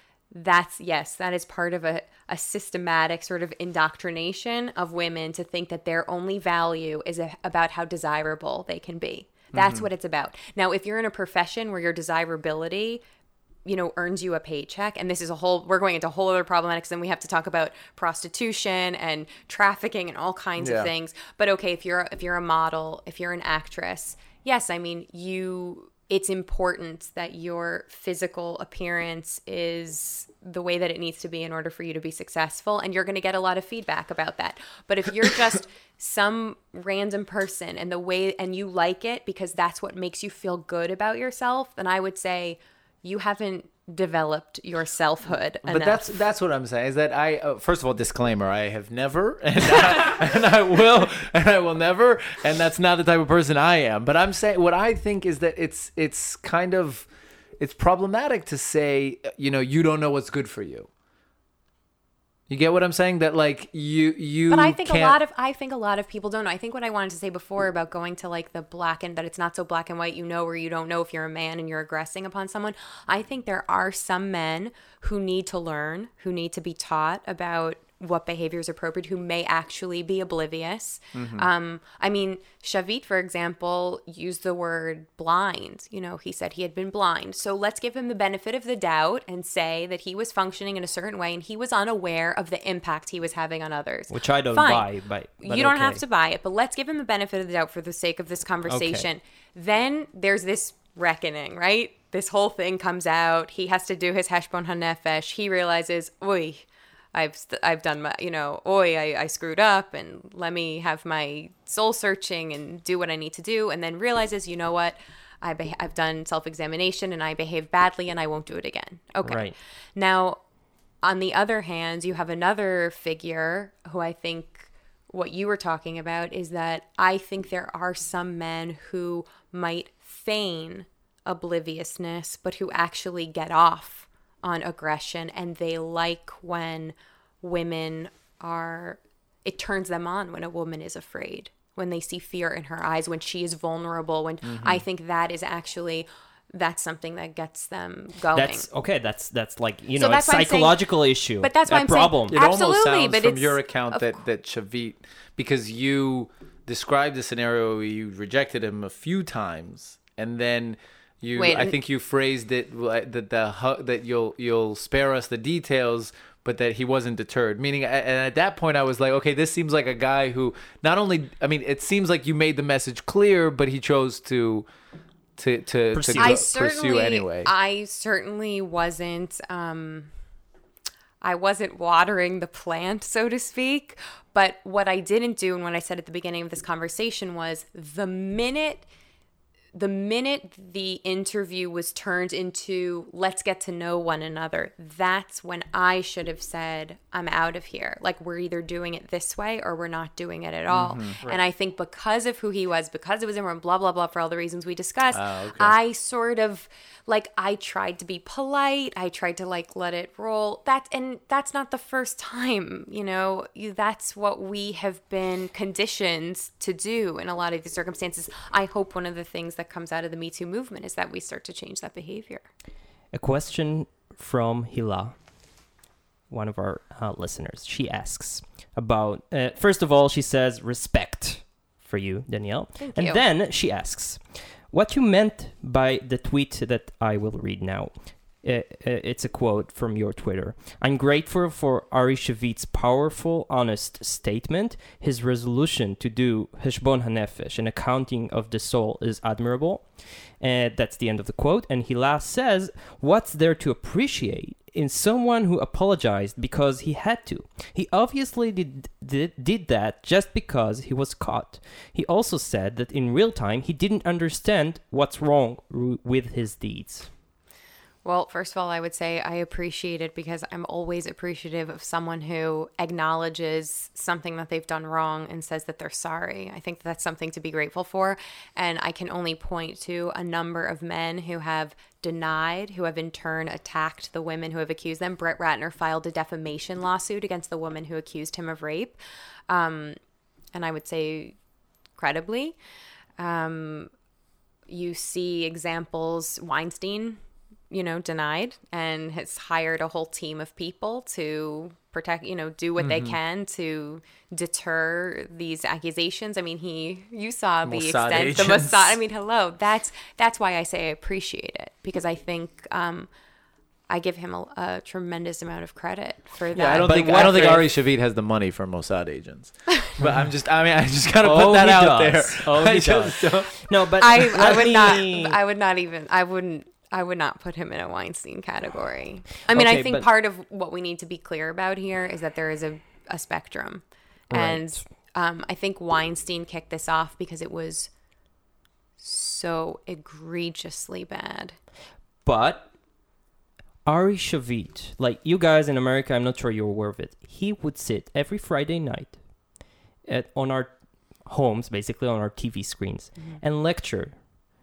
That's yes, that is part of a, a systematic sort of indoctrination of women to think that their only value is a, about how desirable they can be. That's mm-hmm. what it's about. Now, if you're in a profession where your desirability you know earns you a paycheck. And this is a whole we're going into a whole other problematics then we have to talk about prostitution and trafficking and all kinds Yeah. of things. But okay if you're if you're a model if you're an actress yes i mean you it's important that your physical appearance is the way that it needs to be in order for you to be successful and you're going to get a lot of feedback about that. But if you're just some random person and the way and you like it because that's what makes you feel good about yourself then i would say you haven't developed your selfhood But enough. that's that's what I'm saying is that I uh, first of all disclaimer I have never and I, and I will and I will never and that's not the type of person I am. But I'm saying what I think is that it's it's kind of it's problematic to say you know you don't know what's good for you. You get what I'm saying? That like you you. But I think a can't- lot of I think a lot of people don't know. I think what I wanted to say before about going to like the black and that it's not so black and white, you know, or you don't know if you're a man and you're aggressing upon someone. I think there are some men who need to learn, who need to be taught about what behavior is appropriate, who may actually be oblivious. Um, I mean, Shavit, for example, used the word blind. You know, he said he had been blind. So let's give him the benefit of the doubt and say that he was functioning in a certain way and he was unaware of the impact he was having on others. Which I don't Fine. buy, but, but you don't okay. have to buy it, but let's give him the benefit of the doubt for the sake of this conversation. Then there's this reckoning, right? This whole thing comes out. He has to do his heshbon hanefesh. He realizes, oi, I've st- I've done my, you know, oi, I, I screwed up, and let me have my soul searching and do what I need to do, and then realizes, you know what, I beh I've done self examination and I behaved badly, and I won't do it again. Okay. Right. Now, on the other hand, you have another figure who I think what you were talking about is that I think there are some men who might feign obliviousness, but who actually get off on aggression and they like when women are, it turns them on when a woman is afraid, when they see fear in her eyes, when she is vulnerable, when I mm-hmm. think that is actually. That's something that gets them going. That's okay. That's that's like you So know, that's it's why saying- psychological issue. but that's why a I'm saying- problem. It almost sounds but from your account of that that Shavit, because you described the scenario where you rejected him a few times, and then you, Wait, I and- think you phrased it that the hu- that you'll you'll spare us the details, but that he wasn't deterred. Meaning, and at that point, I was like, okay, this seems like a guy who not only, I mean, it seems like you made the message clear, but he chose to. To, to, to Pursue. go- I pursue anyway. I certainly wasn't. Um, I wasn't watering the plant, so to speak. But what I didn't do, and what I said at the beginning of this conversation was the minute, the minute the interview was turned into let's get to know one another, that's when I should have said I'm out of here. Like we're either doing it this way or we're not doing it at all. Mm-hmm. And I think because of who he was, because it was in blah blah blah for all the reasons we discussed, ah, I sort of like I tried to be polite. I tried to like let it roll. That and that's not the first time, you know. You, that's what we have been conditioned to do in a lot of these circumstances. I hope one of the things that comes out of the Me Too movement is that we start to change that behavior. A question from Hila, one of our uh, listeners. She asks about, uh, first of all, she says respect for you, Danielle. Thank and you. then she asks what you meant by the tweet that I will read now. Uh, uh, it's a quote from your Twitter. I'm grateful for Ari Shavit's powerful, honest statement. His resolution to do Heshbon Hanefesh, an accounting of the soul, is admirable. And that's the end of the quote. And he last says, What's there to appreciate in someone who apologized because he had to? He obviously did, did, did that just because he was caught. He also said that in real time he didn't understand what's wrong with his deeds. Well, first of all, I would say I appreciate it because I'm always appreciative of someone who acknowledges something that they've done wrong and says that they're sorry. I think that's something to be grateful for. And I can only point to a number of men who have denied, who have in turn attacked the women who have accused them. Brett Ratner filed a defamation lawsuit against the woman who accused him of rape. Um, and I would say credibly. Um, you see examples, Weinstein you know, denied and has hired a whole team of people to protect, you know, do what they can to deter these accusations. I mean, he, you saw the Mossad extent, the agents. Mossad. I mean, hello, that's that's why I say I appreciate it because I think um, I give him a, a tremendous amount of credit for that. Yeah, I don't But think I don't think if- Ari Shavit has the money for Mossad agents. But I'm just I mean I just gotta put Oh, that he out does. there. Oh, he just does. No, but I, I would me- not. I would not even. I wouldn't. I would not put him in a Weinstein category. I mean, Okay, I think but- part of what we need to be clear about here is that there is a, a spectrum, and um, I think Weinstein kicked this off because it was so egregiously bad. But Ari Shavit, like you guys in America, I'm not sure you're aware of it. He would sit every Friday night at on our homes, basically on our TV screens, and lecture